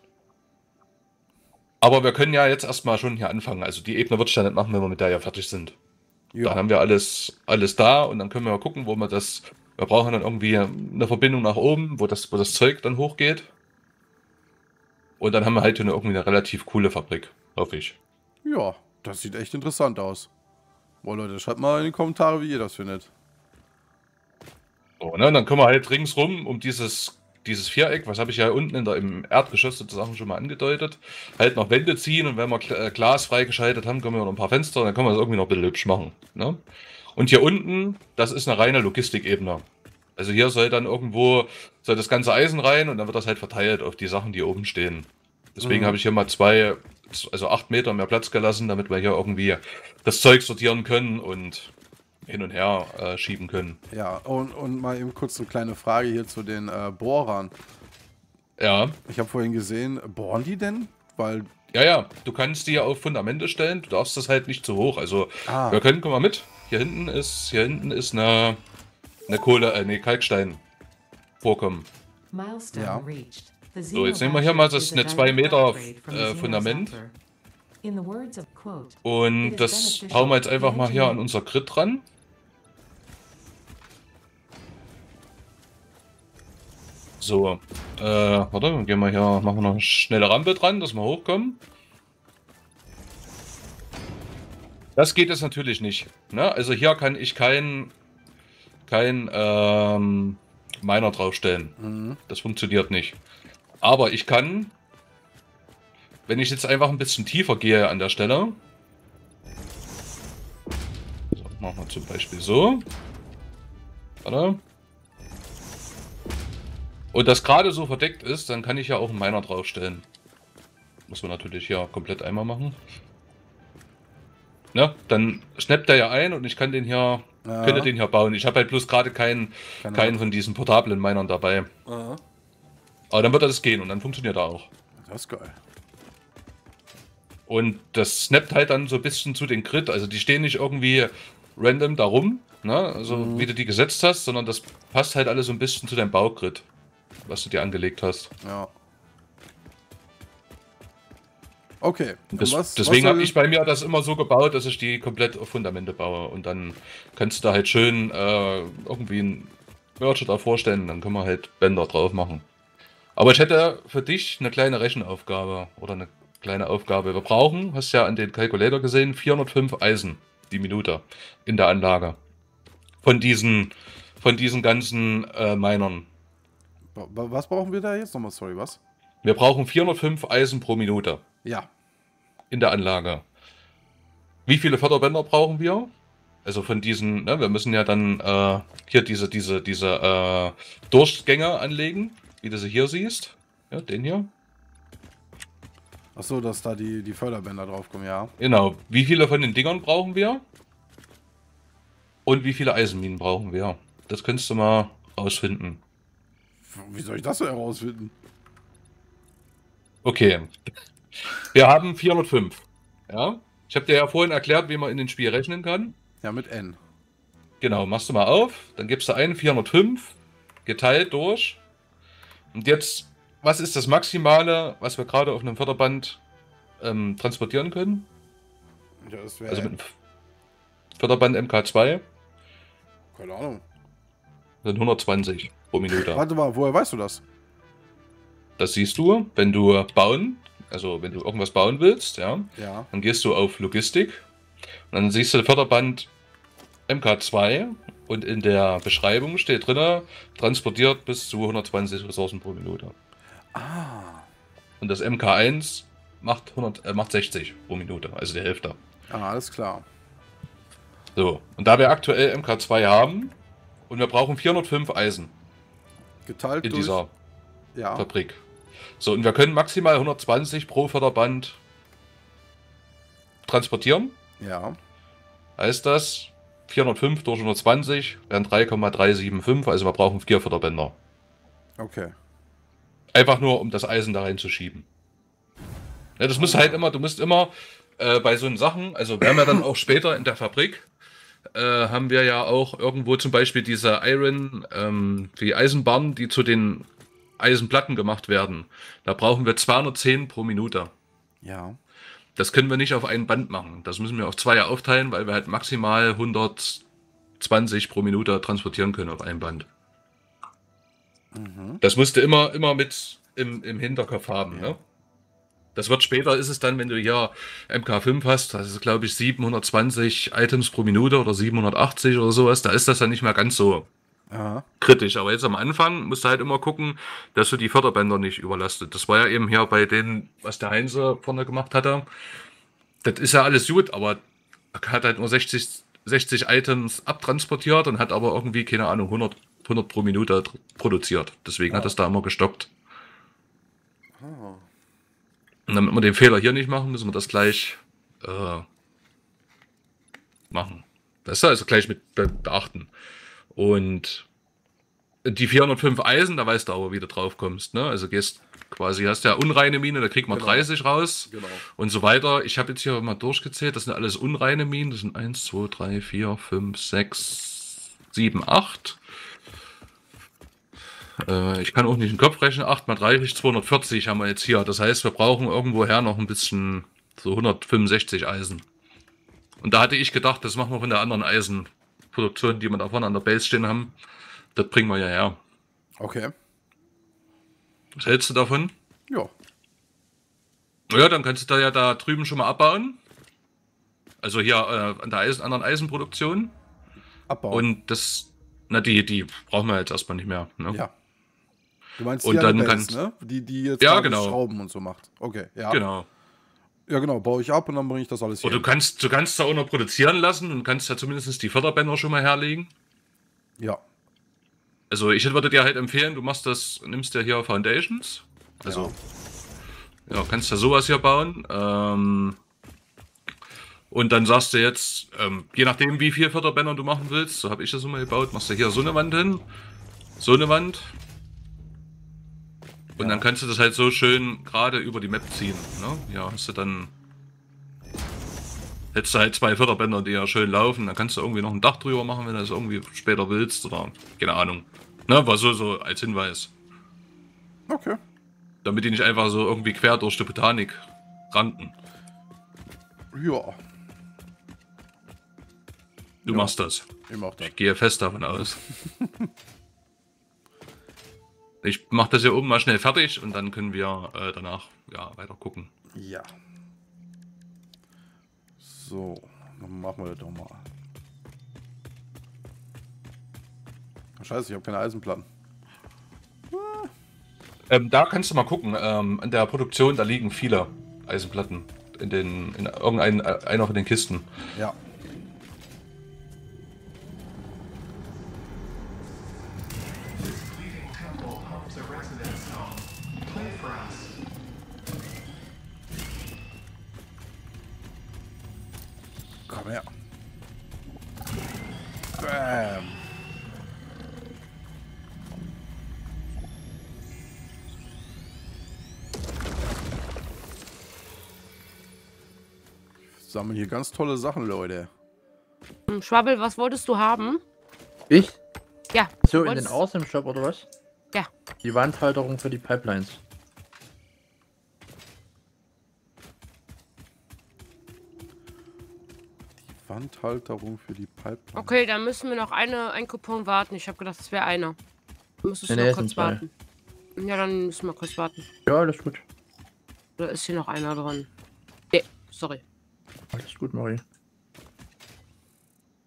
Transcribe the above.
Aber wir können ja jetzt erstmal schon hier anfangen. Also die Ebene dann nicht machen, wenn wir mit der ja fertig sind. Dann Ja. haben wir alles, alles da und dann können wir gucken, wo wir das. Wir brauchen dann irgendwie eine Verbindung nach oben, wo das, wo das Zeug dann hochgeht. Und dann haben wir halt hier eine, irgendwie eine relativ coole Fabrik, hoffe ich. Ja, das sieht echt interessant aus. Boah, Leute, schreibt mal in die Kommentare, wie ihr das findet. So, ne? Dann können wir halt ringsrum um dieses, dieses Viereck, was habe ich ja unten in der, im Erdgeschoss sozusagen schon mal angedeutet, halt noch Wände ziehen und wenn wir äh, Glas freigeschaltet haben, können wir noch ein paar Fenster, dann können wir das irgendwie noch ein bisschen hübsch machen. Ne? Und hier unten, das ist eine reine Logistikebene. Also hier soll dann irgendwo soll das ganze Eisen rein und dann wird das halt verteilt auf die Sachen, die oben stehen. Deswegen Mhm. habe ich hier mal zwei, also acht Meter mehr Platz gelassen, damit wir hier irgendwie das Zeug sortieren können und hin und her äh, schieben können. Ja, und, und mal eben kurz eine kleine Frage hier zu den äh, Bohrern. Ja, Ich habe vorhin gesehen, bohren die denn? Weil, ja, ja. Du kannst die auf Fundamente stellen, du darfst das halt nicht zu hoch. Also ah, wir können, komm mal mit. Hier hinten ist, hier hinten ist eine, eine Kohle, äh, nee, Kalkstein. Vorkommen. Milestone Ja. So, jetzt nehmen wir hier mal das eine dynamic 2 Meter, äh, Fundament. Und das hauen wir jetzt einfach mal hier an unser Grid dran. So, äh, warte, dann gehen wir hier, machen wir noch eine schnelle Rampe dran, dass wir hochkommen. Das geht jetzt natürlich nicht. Ne? Also hier kann ich kein, kein ähm, Miner draufstellen. mhm. Das funktioniert nicht. Aber ich kann, wenn ich jetzt einfach ein bisschen tiefer gehe an der Stelle. So, machen wir zum Beispiel so. Warte. Und das gerade so verdeckt ist, dann kann ich ja auch einen Miner draufstellen. Muss man natürlich hier komplett einmal machen. Ne? Dann schnappt er ja ein und ich kann den hier, Ja. könnte den hier bauen. Ich habe halt bloß gerade keinen, Keine keinen von diesen portablen Minern dabei. Aha. Aber dann wird das gehen und dann funktioniert er auch. Das ist geil. Und das snappt halt dann so ein bisschen zu den Grid. Also die stehen nicht irgendwie random da rum, ne? Also Mhm. wie du die gesetzt hast, sondern das passt halt alles so ein bisschen zu deinem Baugrid, was du dir angelegt hast. Ja. Okay. Das, was- deswegen habe ich bei mir das immer so gebaut, dass ich die komplett auf Fundamente baue. Und dann kannst du da halt schön äh, irgendwie ein Merger da vorstellen, dann können wir halt Bänder drauf machen. Aber ich hätte für dich eine kleine Rechenaufgabe oder eine kleine Aufgabe. Wir brauchen, hast ja an den Kalkulator gesehen, 405 Eisen die Minute in der Anlage. Von diesen, von diesen ganzen äh, Minern. Wa- wa- Was brauchen wir da jetzt nochmal? Sorry, was? Wir brauchen 405 Eisen pro Minute. Ja. in der Anlage. Wie viele Förderbänder brauchen wir? Also von diesen, ne, wir müssen ja dann äh, hier diese, diese, diese äh, Durchgänge anlegen, wie du sie hier siehst. Ja, den hier. Achso, dass da die, die Förderbänder draufkommen, ja. Genau. Wie viele von den Dingern brauchen wir? Und wie viele Eisenminen brauchen wir? Das könntest du mal rausfinden. Wie soll ich das denn herausfinden? Okay. Wir haben 405. Ja. Ich habe dir ja vorhin erklärt, wie man in den Spiel rechnen kann. Ja, mit N. Genau, machst du mal auf, dann gibst du ein 405, geteilt durch. Und jetzt, was ist das Maximale, was wir gerade auf einem Förderband ähm, transportieren können? Ja, das wäre. Also mit einem Förderband MK2 keine Ahnung. sind 120 pro Minute. Warte mal, woher weißt du das? Das siehst du, wenn du bauen, also wenn du irgendwas bauen willst, ja, Ja. dann gehst du auf Logistik und dann siehst du Förderband MK2 und in der Beschreibung steht drin, transportiert bis zu 120 Ressourcen pro Minute. Ah. Und das MK1 macht, 100, äh, macht 60 pro Minute, also die Hälfte. Ah, alles klar. So, und da wir aktuell MK2 haben und wir brauchen 405 Eisen Geteilt in durch. dieser ja. Fabrik. So, und wir können maximal 120 pro Förderband transportieren. Ja. Heißt das, 405 durch 120 wären 3,375, also wir brauchen vier Förderbänder. Okay. Einfach nur, um das Eisen da reinzuschieben. Ja, das muss halt immer, du musst immer äh, bei so einen Sachen, also wir haben ja dann auch später in der Fabrik, äh, haben wir ja auch irgendwo zum Beispiel diese Iron, ähm, die Eisenbahnen, die zu den Eisenplatten gemacht werden. Da brauchen wir 210 pro Minute. Ja. Das können wir nicht auf ein Band machen. Das müssen wir auf zwei aufteilen, weil wir halt maximal 120 pro Minute transportieren können auf ein Band. Mhm. Das musst du immer, immer mit im, im Hinterkopf haben. Ja. Ne? Das wird später, ist es dann, wenn du hier MK5 hast, das ist glaube ich 720 Items pro Minute oder 780 oder sowas, da ist das dann nicht mehr ganz so Aha. kritisch. Aber jetzt am Anfang musst du halt immer gucken, dass du die Förderbänder nicht überlastet. Das war ja eben hier bei denen, was der Heinze vorne gemacht hatte. Das ist ja alles gut, aber er hat halt nur 60, 60 Items abtransportiert und hat aber irgendwie, keine Ahnung, 100, 100 pro Minute produziert. Deswegen hat das da immer gestoppt. Und damit wir den Fehler hier nicht machen, müssen wir das gleich äh, machen. Das ist also gleich mit be- beachten. Und die 405 Eisen, da weißt du aber, wie du drauf kommst. Ne? Also gehst quasi, hast ja unreine Mine, da kriegt man Genau. 30 raus Genau. und so weiter. Ich habe jetzt hier mal durchgezählt, das sind alles unreine Minen. Das sind 1, 2, 3, 4, 5, 6, 7, 8. Äh, ich kann auch nicht den Kopf rechnen. 8 mal 30, 240 haben wir jetzt hier. Das heißt, wir brauchen irgendwoher noch ein bisschen so 165 Eisen. Und da hatte ich gedacht, das machen wir von der anderen Eisenproduktion, die wir da vorne an der Base stehen haben. Das bringen wir ja her. Okay. Was hältst du davon? Ja. Ja, dann kannst du da ja da drüben schon mal abbauen. Also hier äh, an der Eisen, anderen Eisenproduktion. Abbauen. Und das, na, die, die brauchen wir jetzt erstmal nicht mehr. Ne? ja. Du meinst Und die dann Base, kannst- ne? Die, die jetzt Ja, genau. Schrauben und so macht. Okay, ja. Genau. Ja, genau. Baue ich ab und dann bringe ich das alles hier. Und du kannst, du kannst da auch noch produzieren lassen und kannst ja zumindest die Förderbänder schon mal herlegen. Ja. Also ich würde dir halt empfehlen, du machst das, nimmst ja hier Foundations. Also, ja, kannst ja sowas hier bauen. Ähm, und dann sagst du jetzt, ähm, je nachdem wie viel Förderbänder du machen willst, so habe ich das immer gebaut, machst du hier so eine Wand hin, so eine Wand. Und dann kannst du das halt so schön gerade über die Map ziehen. Ne? Ja, hast du dann. Hättest du halt zwei Förderbänder, die ja schön laufen, dann kannst du irgendwie noch ein Dach drüber machen, wenn du das irgendwie später willst oder keine Ahnung. Ne, war so, so als Hinweis. Okay. Damit die nicht einfach so irgendwie quer durch die Botanik ranken. Ja. Du Ja. machst das. Ich mach das. Ich gehe fest davon aus. ich mach das hier oben mal schnell fertig und dann können wir äh, danach ja, weiter gucken. Ja. So, dann machen wir das doch mal. Scheiße, ich habe keine Eisenplatten. Ähm, da kannst du mal gucken. Ähm, an der Produktion, da liegen viele Eisenplatten in den in irgendein äh, einer von den Kisten. Ja. Bam. Sammeln hier ganz tolle Sachen, Leute. Hm, Schwabbel, was wolltest du haben? Ich? Ja. So, in den wolltest- Awesome Shop oder was? Ja. Die Wandhalterung für die Pipelines. Wandhalterung für die Pipeline. Okay, dann müssen wir noch eine, ein Coupon warten. Ich habe gedacht, das wäre einer. Müsstest Nee, du noch es kurz zwei. warten. Ja, dann müssen wir kurz warten. Ja, alles gut. Oder ist hier noch einer dran? Nee, sorry. Alles gut, Marie.